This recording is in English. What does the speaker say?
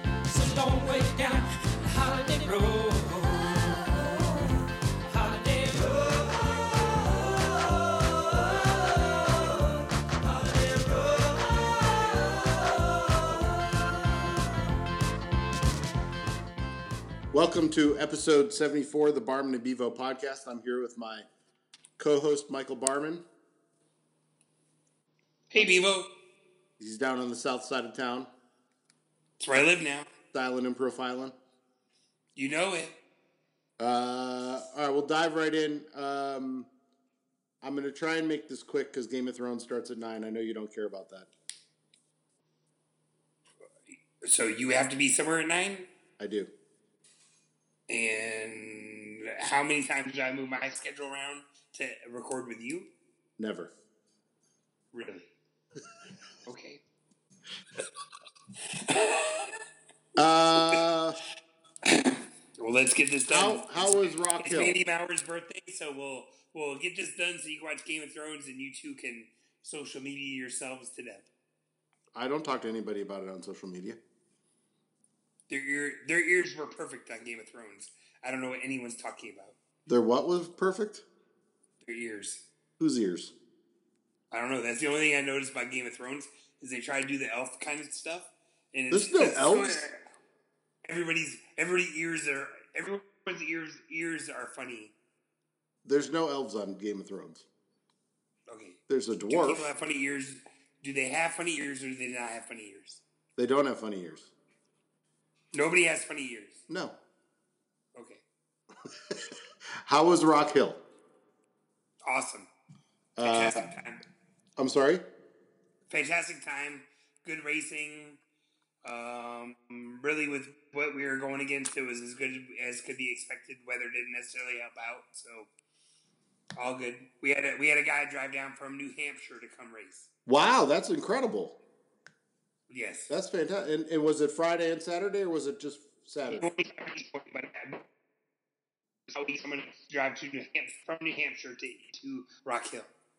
way down Holiday Road. Holiday Road. Welcome to episode 74 of the Barman and Bevo podcast. I'm here with my co host, Michael Barman. Hey, Bevo. He's down on the south side of town, That's where I live now. styling and profiling. You know it. Uh, all right, we'll dive right in. Um, I'm going to try and make this quick because Game of Thrones starts at 9. I know you don't care about that. So you have to be somewhere at nine. I do. And how many times did I move my schedule around to record with you? Never. Really? okay. Uh, Well, let's get this done. how, how was Rock it's Hill? Mandy Bauer's birthday, so we'll we'll get this done so you can watch Game of Thrones and you two can social media yourselves to death. I don't talk to anybody about it on social media. Their ear, their ears were perfect on Game of Thrones. I don't know what anyone's talking about. Their what was perfect? Their ears. Whose ears? I don't know. That's the only thing I noticed about Game of Thrones is they try to do the elf kind of stuff. And it's, There's no that's sort of- elves. Everybody's everybody's ears are everyone's ears ears are funny. There's no elves on Game of Thrones. Okay, There's a do dwarf. people have funny ears? Do they have funny ears or do they not have funny ears? They don't have funny ears. Nobody has funny ears. No. Okay, How was Rock Hill? awesome, Uh, fantastic time, I'm sorry. fantastic time, good racing. Um, really, with what we were going against, it was as good as could be expected. Weather didn't necessarily help out, so all good. We had a, we had a guy drive down from New Hampshire to come race. Wow, that's incredible. Yes, That's fantastic. And, and was it Friday and Saturday, or was it just Saturday? I'll be someone to drive to New Hampshire, from New Hampshire to, to Rock Hill.